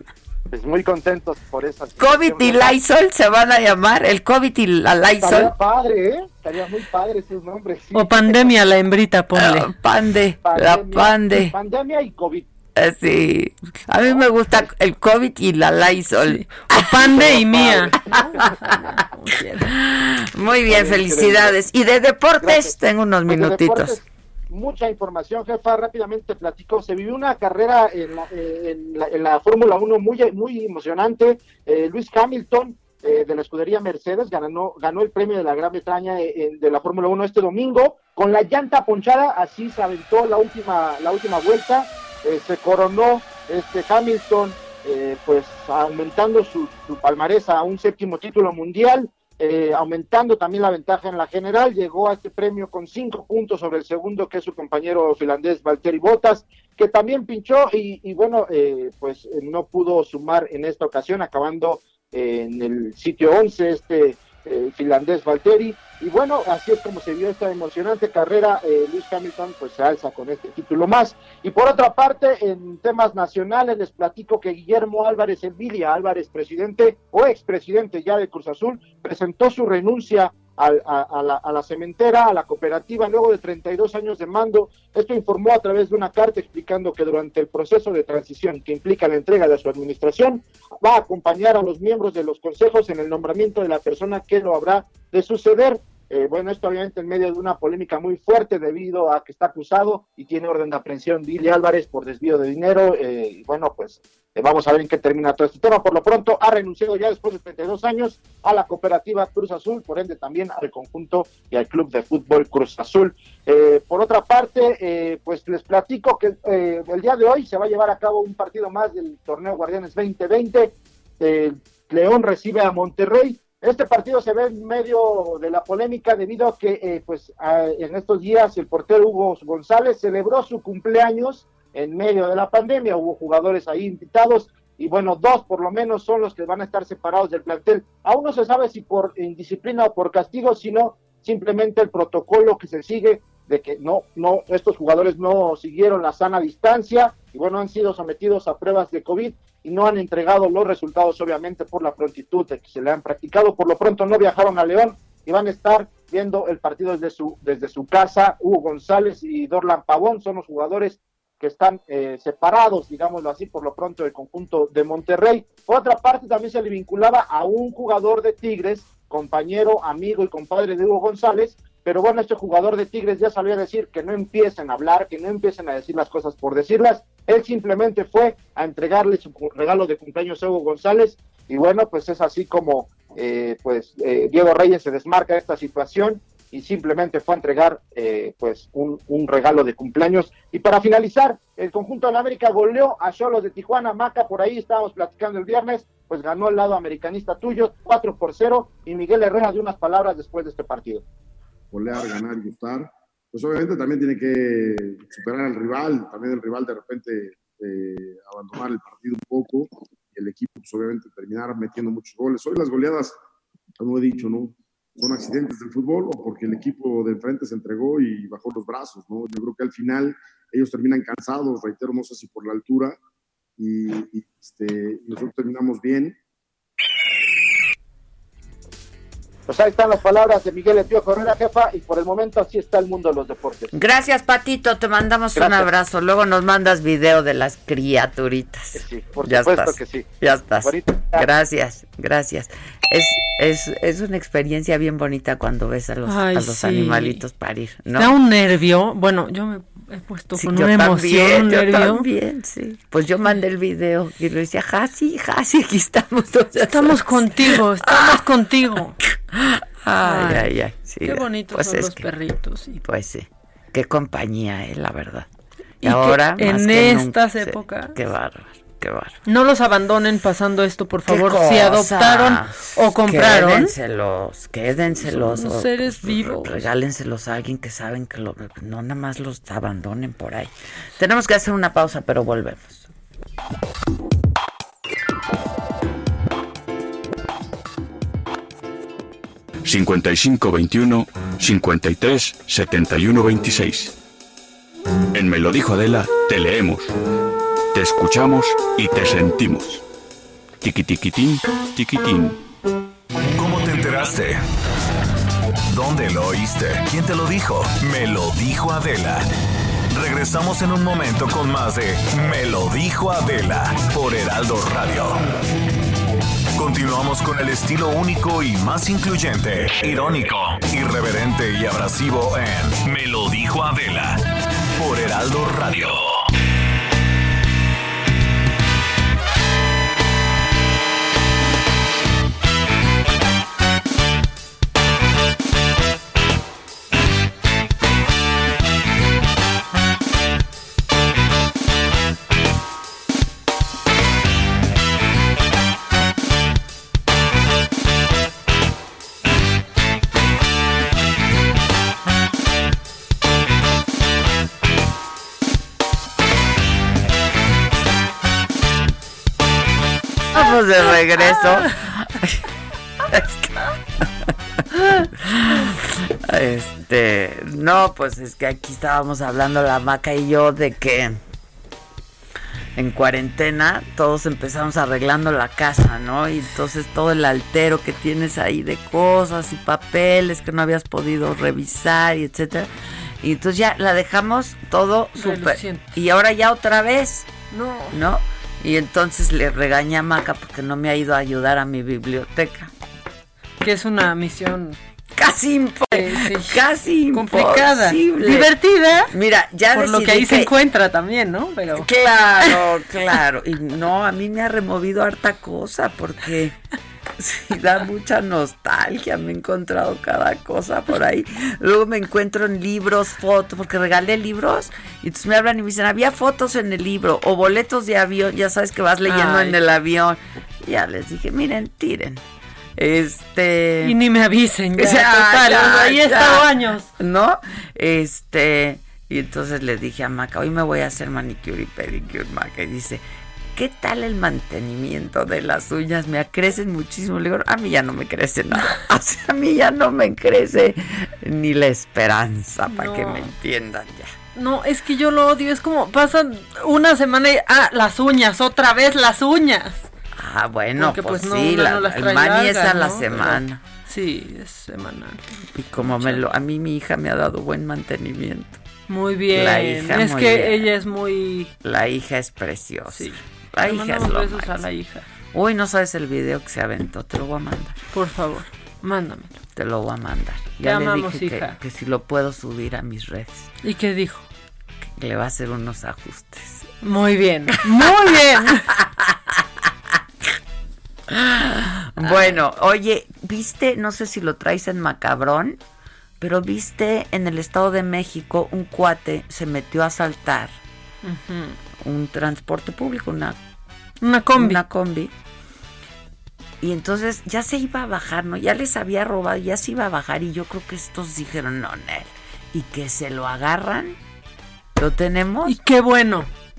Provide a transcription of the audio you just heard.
Pues muy contentos por esa COVID y. Lysol se van a llamar. El COVID y la Lysol. Estaría padre, ¿eh? Estaría muy padre esos nombres. sí. O pandemia, la hembrita, ponle. Pande, la Pandemia- pande. Pandemia y COVID. Eh, Sí, a mí me gusta el COVID y la Lysol. O pande y mía. Muy bien, felicidades. Y de deportes Gracias. tengo unos Pues minutitos. Mucha información, jefa. Rápidamente te platico. Se vivió una carrera en la, eh, Fórmula 1 muy, muy emocionante. Eh, Luis Hamilton. eh, de la escudería Mercedes ganó, ganó el premio de la Gran Bretaña eh, de la Fórmula 1 este domingo con la llanta ponchada, así se aventó la última, la última vuelta, se coronó este Hamilton, pues aumentando su, su palmarés a un séptimo título mundial, eh, aumentando también la ventaja en la general, llegó a este premio con cinco puntos sobre el segundo, que es su compañero finlandés Valtteri Bottas, que también pinchó y, y bueno, eh, pues eh, no pudo sumar en esta ocasión, acabando eh, en el sitio 11 este eh, finlandés Valtteri. Y bueno, así es como se vio esta emocionante carrera. eh, Luis Hamilton pues se alza con este título más. Y por otra parte, en temas nacionales, les platico que Guillermo Álvarez Envidia, Álvarez presidente o expresidente ya de Cruz Azul, presentó su renuncia a, a la, a la cementera, a la cooperativa, luego de 32 años de mando. Esto informó a través de una carta explicando que durante el proceso de transición que implica la entrega de su administración, va a acompañar a los miembros de los consejos en el nombramiento de la persona que lo habrá de suceder. Eh, bueno, esto obviamente en medio de una polémica muy fuerte debido a que está acusado y tiene orden de aprehensión Billy Álvarez por desvío de dinero. eh, y bueno, pues vamos a ver en qué termina todo este tema. Por lo pronto, ha renunciado ya después de 32 años a la cooperativa Cruz Azul, por ende también al conjunto y al club de fútbol Cruz Azul. Eh, por otra parte, eh, pues les platico que eh, el día de hoy se va a llevar a cabo un partido más del torneo Guardianes 2020. Eh, León recibe a Monterrey. Este partido se ve en medio de la polémica debido a que eh, pues en estos días el portero Hugo González celebró su cumpleaños en medio de la pandemia. Hubo jugadores ahí invitados y bueno, dos por lo menos son los que van a estar separados del plantel. Aún no se sabe si por indisciplina o por castigo, sino simplemente el protocolo que se sigue de que no, no, estos jugadores no siguieron la sana distancia y bueno, han sido sometidos a pruebas de COVID y no han entregado los resultados, obviamente, por la prontitud de que se le han practicado. Por lo pronto no viajaron a León y van a estar viendo el partido desde su, desde su casa. Hugo González y Dorlan Pavón son los jugadores que están eh, separados, digámoslo así, por lo pronto del conjunto de Monterrey. Por otra parte, también se le vinculaba a un jugador de Tigres, compañero, amigo y compadre de Hugo González, pero bueno, este jugador de Tigres ya salió a decir que no empiecen a hablar, que no empiecen a decir las cosas por decirlas. Él simplemente fue a entregarle su regalo de cumpleaños a Hugo González y bueno, pues es así como eh, pues eh, Diego Reyes se desmarca de esta situación y simplemente fue a entregar eh, pues un, un regalo de cumpleaños. Y para finalizar, el conjunto de América goleó a Cholos de Tijuana, Maca, por ahí estábamos platicando el viernes, pues ganó el lado americanista tuyo, 4 por 0, y Miguel Herrera dio unas palabras después de este partido. golear, ganar y gustar, pues obviamente también tiene que superar al rival, también el rival de repente eh, abandonar el partido un poco y el equipo pues obviamente terminar metiendo muchos goles. Hoy las goleadas, como he dicho, ¿no? Son accidentes del fútbol o porque el equipo de enfrente se entregó y bajó los brazos, ¿no? Yo creo que al final ellos terminan cansados, reitero, no sé si por la altura y, este, nosotros terminamos bien Pues ahí están las palabras de Miguel El Piojo Herrera, jefa, y por el momento así está el mundo de los deportes. Gracias, Patito, te mandamos un abrazo. Luego nos mandas video de las criaturitas. Sí, por ya supuesto estás, que sí. Ya estás. Gracias, gracias. Es, es, es una experiencia bien bonita cuando ves a los, Ay, a los sí. animalitos parir, ¿no? Da un nervio. Bueno, yo me he puesto Sí, con una emoción, también, un yo nervio. también, sí. Pues yo mandé el video y le decía, Jasi, Jasi, aquí estamos. Estamos contigo, estamos contigo. Ay, ay, ay. sí, Qué bonitos pues son los que- perritos. sí. Pues sí. Qué compañía, eh, la verdad. Y, Y que ahora, más en que estas épocas- Qué bárbaro, qué bárbaro. No los abandonen pasando esto, por favor. Si adoptaron o compraron, Quédenselos, quédenselos. Son o, seres vivos. Regálenselos a alguien que saben que lo, no nada más los abandonen por ahí. Tenemos que hacer una pausa, pero volvemos. 5521 53 71 26. En Me lo dijo Adela, te leemos, te escuchamos y te sentimos. Tiquitiquitín, tiquitín. ¿Cómo te enteraste? ¿Dónde lo oíste? ¿Quién te lo dijo? Me lo dijo Adela. Regresamos en un momento con más de Me lo dijo Adela por Heraldo Radio. Continuamos con el estilo único y más incluyente, irónico, irreverente y abrasivo en Me lo dijo Adela por Heraldo Radio. Regreso. Este, no, pues es que aquí estábamos hablando la maca y yo de que en cuarentena todos empezamos arreglando la casa, ¿no? Y entonces todo el altero que tienes ahí de cosas y papeles que no habías podido revisar y etcétera. Y entonces ya la dejamos todo súper. Y ahora ya otra vez. No. ¿no? Y entonces le regañé a Maca porque no me ha ido a ayudar a mi biblioteca. que es una misión Casi imposible. Casi complicada, imposible. divertida. Mira, ya por lo que ahí se encuentra también, ¿no? Pero Claro, claro. Y no, a mí me ha removido harta cosa porque sí da mucha nostalgia. Me he encontrado cada cosa por ahí. Luego me encuentro en libros, fotos, porque regalé libros. Y entonces me hablan y me dicen, había fotos en el libro o boletos de avión. Ya sabes que vas leyendo Ay. en el avión. Ya les dije, miren, tiren. Este. y ni me avisen, ya, Ya, total, ya, ahí he estado años. ¿No? Este, y entonces le dije a Maca, hoy me voy a hacer manicure y pedicure, Maca, y dice, ¿qué tal el mantenimiento de las uñas? Me crecen muchísimo. Le digo, a mí ya no me crece nada. O sea, a mí ya no me crece ni la esperanza, para que me entiendan ya. No, es que yo lo odio, es como pasan una semana y ah, las uñas, otra vez las uñas. Ah, bueno, Porque, pues, pues, no, sí, la- no las el mani es a la semana. Sí, es semanal. Y como me lo, a mí mi hija me ha dado buen mantenimiento. Muy bien. La hija, es muy que bien. ella es muy La hija es preciosa. Sí. La hija mandamos besos a la hija. Uy, no sabes el video que se aventó, te lo voy a mandar. Por favor, mándamelo. Te lo voy a mandar. Te Ya le amamos, dije hija. Que, si lo puedo subir a mis redes. ¿Y qué dijo? Que le va a hacer unos ajustes. Muy bien, muy bien. Bueno, oye, viste, no sé si lo traes en Macabrón, pero viste en el Estado de México un cuate se metió a asaltar Ujú. Un transporte público, una Una combi. Una combi. Y entonces ya se iba a bajar, ¿no? Ya les había robado, ya se iba a bajar y yo creo que estos dijeron, no, Nel. Y que se lo agarran. ¿Lo tenemos? Y qué bueno.